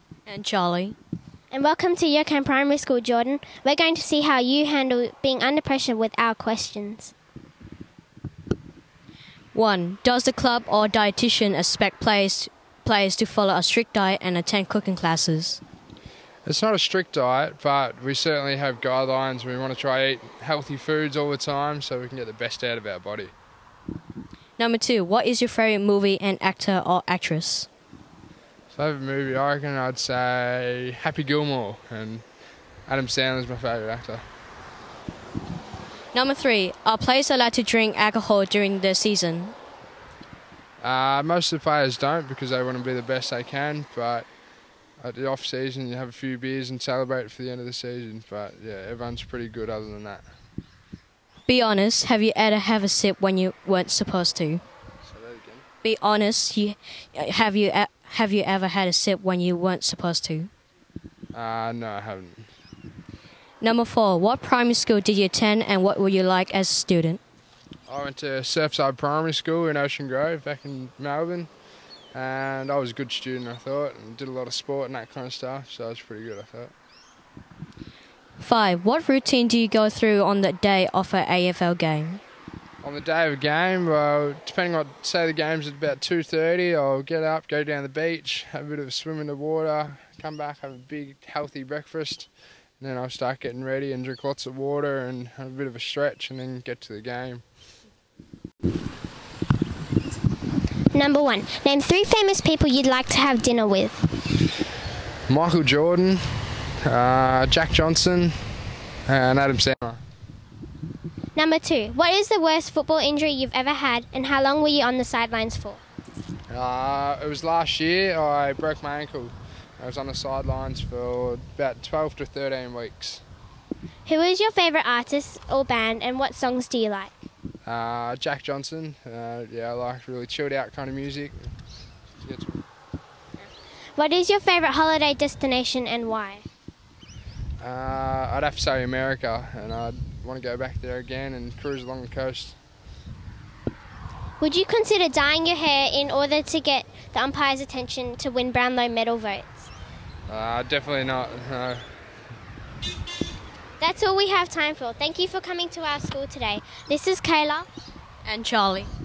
And Charlie. and welcome to Yokine Primary School, Jordan. We're going to see how you handle being under pressure with our questions. 1. Does the club or dietitian expect players, players to follow a strict diet and attend cooking classes? It's not a strict diet, but we certainly have guidelines. We want to try eat healthy foods all the time so we can get the best out of our body. Number 2. What is your favorite movie and actor or actress? Favorite movie, I reckon I'd say Happy Gilmore, and Adam Sandler's my favourite actor. Number 3. Are players allowed to drink alcohol during the season? Uh, most of the players don't because they want to be the best they can, but at the off season you have a few beers and celebrate for the end of the season. But yeah, everyone's pretty good other than that. Be honest, have you ever have a sip when you weren't supposed to? So that again. Be honest, you, have you have you ever had a sip when you weren't supposed to? Uh, no, I haven't. Number 4. What primary school did you attend and what were you like as a student? I went to Surfside Primary School in Ocean Grove back in Melbourne, and I was a good student, I thought, and did a lot of sport and that kind of stuff, so I was pretty good, I thought. 5. What routine do you go through on the day of an AFL game? On the day of a game, well, depending on, say the game's at about 2.30, I'll get up, go down the beach, have a bit of a swim in the water, come back, have a big healthy breakfast, and then I'll start getting ready and drink lots of water and have a bit of a stretch and then get to the game. Number one, name three famous people you'd like to have dinner with. Michael Jordan, uh, Jack Johnson, and Adam Sandler. Number two, what is the worst football injury you've ever had, and how long were you on the sidelines for? Uh, it was last year. I broke my ankle. I was on the sidelines for about 12 to 13 weeks. Who is your favourite artist or band, and what songs do you like? Uh, Jack Johnson. Uh, yeah, I like really chilled out kind of music. What is your favourite holiday destination and why? Uh, I'd have to say America, and I'd want to go back there again and cruise along the coast. Would you consider dyeing your hair in order to get the umpire's attention to win Brownlow medal votes? Uh, definitely not. No. That's all we have time for. Thank you for coming to our school today. This is Kayla, And Charlie.